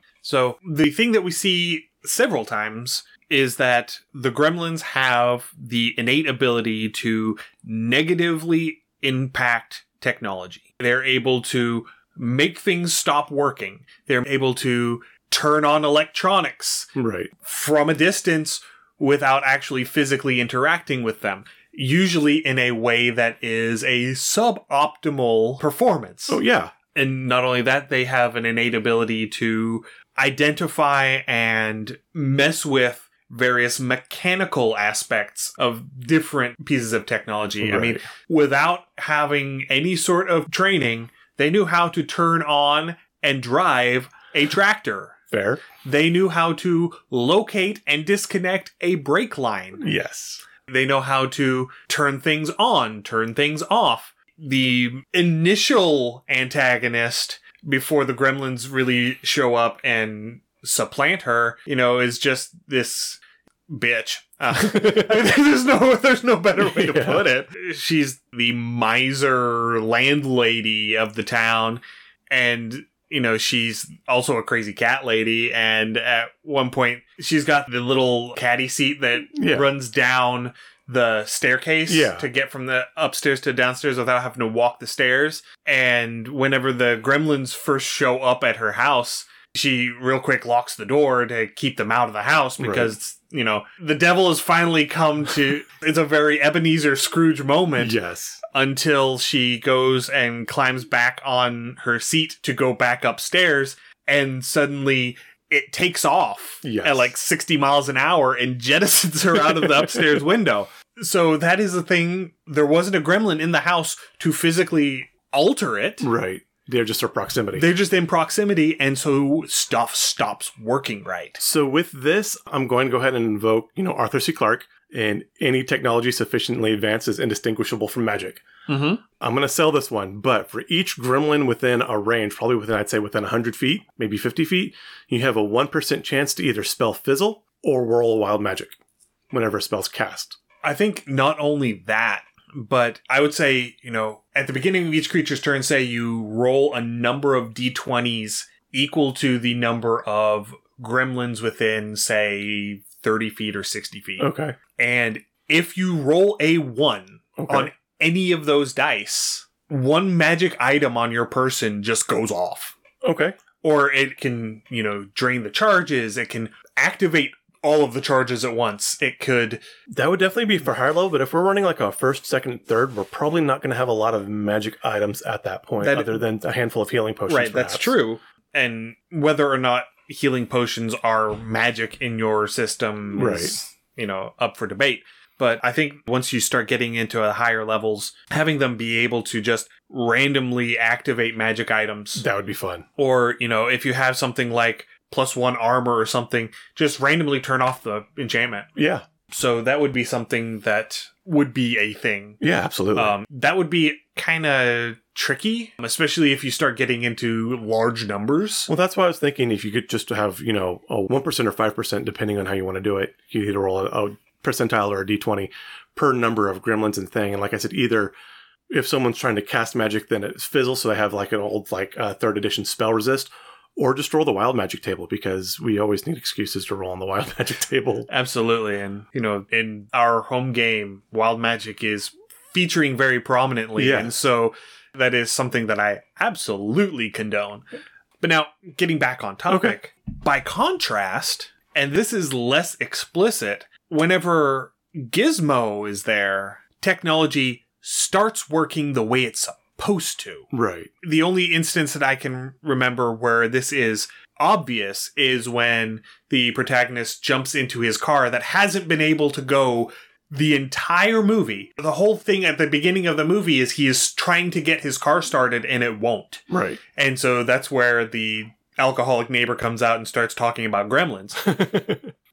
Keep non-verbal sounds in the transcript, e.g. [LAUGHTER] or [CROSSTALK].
So the thing that we see several times is that the gremlins have the innate ability to negatively impact technology. They're able to make things stop working. They're able to turn on electronics. Right. from a distance without actually physically interacting with them, usually in a way that is a suboptimal performance. Oh, yeah. And not only that, they have an innate ability to identify and mess with various mechanical aspects of different pieces of technology. I mean, Right. without having any sort of training, they knew how to turn on and drive a tractor. fair. They knew how to locate and disconnect a brake line. Yes. They know how to turn things on, turn things off. The initial antagonist before the gremlins really show up and supplant her, you know, is just this bitch. [LAUGHS] Uh, [LAUGHS] there's no there's no better way to Yeah. put it. She's the miser landlady of the town and you know she's also a crazy cat lady and at one point she's got the little caddy seat that Yeah. runs down the staircase Yeah. to get from the upstairs to downstairs without having to walk the stairs and whenever the gremlins first show up at her house she real quick locks the door to keep them out of the house Right. because you know the devil has finally come to it's a very ebenezer scrooge moment Yes. until she goes and climbs back on her seat to go back upstairs and suddenly it takes off Yes. at like 60 miles an hour and [LAUGHS] jettisons her out of the upstairs window so that is the thing there wasn't a gremlin in the house to physically alter it Right. They're just her proximity. they're just in proximity and so stuff stops working right so with this, I'm going to go ahead and invoke, you know, Arthur C. Clarke and any technology sufficiently advanced is indistinguishable from magic. mm-hmm. I'm going to sell this one, but for each gremlin within a range, probably within, I'd say within 100 feet, maybe 50 feet, you have a 1% chance to either spell fizzle or whirl wild magic whenever a spell's cast. I think not only that, but I would say, you know, at the beginning of each creature's turn, say you roll a number of d20s equal to the number of gremlins within, say, 30 feet or 60 feet. Okay. And if you roll a one Okay. on any of those dice, one magic item on your person just goes off okay. or it can you know drain the charges it can activate all of the charges at once it could That would definitely be for higher level, but if we're running like a first, second, and third, we're probably not going to have a lot of magic items at that point, That- other than a handful of healing potions. right that's perhaps. true and whether or not healing potions are magic in your system is you know up for debate but i think once you start getting into the higher levels having them be able to just randomly activate magic items That would be fun. or you know if you have something like plus one armor or something just randomly turn off the enchantment Yeah, So that would be something that would be a thing. yeah, absolutely. Um, that would be kind of tricky, especially if you start getting into large numbers. well, that's why I was thinking if you could just have you know a one percent or five percent, depending on how you want to do it, you either roll a, a percentile or a d twenty per number of gremlins and thing. And like I said, either if someone's trying to cast magic, then it's fizzle, so they have like an old like uh, third edition spell resist, or just roll the wild magic table because we always need excuses to roll on the wild [LAUGHS] magic table. Absolutely. And, you know, in our home game, Wild Magic is featuring very prominently. Yeah. And so that is something that I absolutely condone. But now, getting back on topic, by contrast, and this is less explicit, whenever Gizmo is there, technology starts working the way it's supposed to Right. the only instance that I can remember where this is obvious is when the protagonist jumps into his car that hasn't been able to go the entire movie. The whole thing at the beginning of the movie is he is trying to get his car started and it won't. Right. And so that's where the alcoholic neighbor comes out and starts talking about gremlins.